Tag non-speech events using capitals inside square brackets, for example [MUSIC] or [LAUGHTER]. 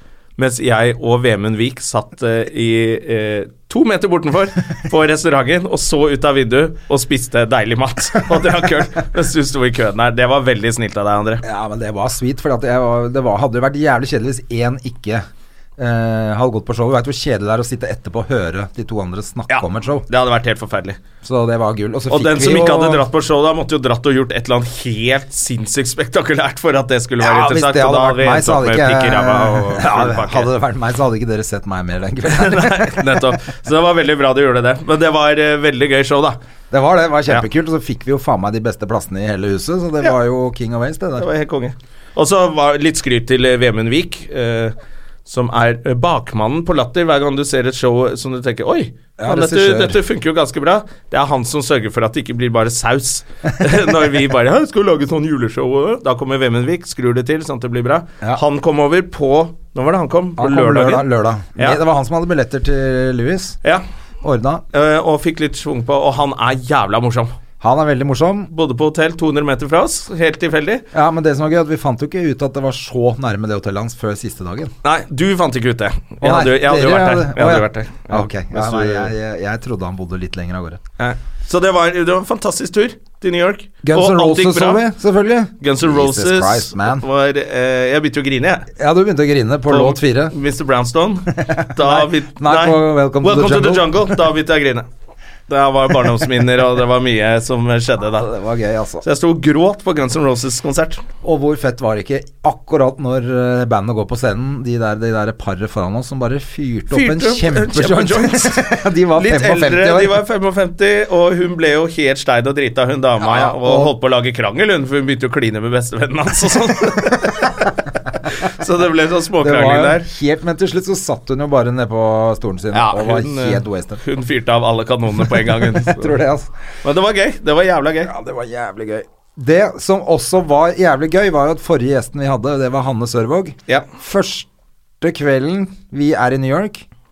Mens jeg og Vemund Vik satt eh, i eh, to meter bortenfor på restauranten og så ut av vinduet og spiste deilig mat [LAUGHS] og drakk øl mens du sto i køen der. Det var veldig snilt av deg, André. [LAUGHS] Ja, men det var sweet, for det, var, det var, hadde jo vært jævlig kjedelig hvis én ikke eh, hadde gått på showet. Veit hvor kjedelig det er å sitte etterpå og høre de to andre snakke om et show. Det hadde vært helt forferdelig. Så det var gull. Og, så Og fikk den vi som ikke jo- hadde dratt på show da, måtte jo dratt og gjort et eller annet helt sinnssykt spektakulært for at det skulle ja, være hvis interessant. det og hadde da vært meg, endt så opp hadde med ikke pikk i ræva og [LAUGHS] ja, full pakke. Hadde det vært meg, så hadde ikke dere sett meg mer den kvelden. [LAUGHS] Nei, nettopp. Så det var veldig bra du gjorde det. Men det var eh, veldig gøy show, da. Det var det, det var kjempekult. Og så fikk vi jo faen meg de beste plassene i hele huset, så det Ja. var jo king of waste, det Det der. var helt konge. Og så var litt skryt til eh, Vemund Vik, eh, som er eh, bakmannen på Latter. Hver gang du ser et show som du tenker Oi, Ja, faen, dette, regissør. dette funker jo ganske bra. Det er han som sørger for at det ikke blir bare saus. [LAUGHS] Når vi bare «Hæ, skal vi lage sånn juleshow og-» Da kommer Vemund Vik, skrur det til sånn at det blir bra. Ja. Han kom over på Når var det han kom? På Han kom lørdag. lørdag. Ja. Det var han som hadde billetter til Louis. Ja. Ordna. eh, og fikk litt schwung på, og han er jævla morsom. Han er veldig morsom. Bodde på hotell 200 meter fra oss, helt tilfeldig. Ja, men det som var gøy, er at vi fant jo ikke ut at det var så nærme det hotellet hans før siste dagen. Nei, du fant ikke ut det. Jeg Å, nei, hadde, jeg hadde jo dere vært der. hadde- Å, Jeg hadde ja. jo vært der. Ja, ok. Ja, Hvis du- nei, jeg, jeg, jeg trodde han bodde litt lenger av gårde. Nei. Så det var, det var en fantastisk tur til New York. Guns og N' alt gikk Roses så bra. vi, selvfølgelig. Guns N' Jesus Roses Christ, man. var eh, Jeg begynte å grine, jeg. Ja, du begynte å grine på låt fire. Mr. [LAUGHS] Brownstone. Da begynte- nei, på Welcome to the Jungle. Da begynte jeg å grine. Det var barndomsminner, og det var mye som skjedde da. Det var gøy, altså. Så jeg sto og gråt på Guns N' Roses-konsert. Og hvor fett var det ikke akkurat når eh, bandet går på scenen, de der, de der paret foran oss som bare fyrte opp en Fyrte opp en kjempejoint. kjempejoint. [LAUGHS] de var Litt 55 eldre, de var år. 55, og hun ble jo helt stein og drita, hun dama, Ja, ja, og, og- holdt på å lage krangel, hun, for hun begynte jo å kline med bestevennen hans og sånn. [LAUGHS] så det ble sånn Det småkrangling var der. helt, men til slutt så satt hun jo bare nede på stolen sin Ja, og var hun, eh, helt wasted. hun fyrte av alle kanonene på en gang, hun. [LAUGHS] Jeg tror det, altså. Men det var gøy. Det var jævla gøy. Ja, det var jævlig gøy. Det som også var jævlig gøy, var jo at forrige gjesten vi hadde, det var Hanne Sørvåg. Ja. Første kvelden vi er i New York,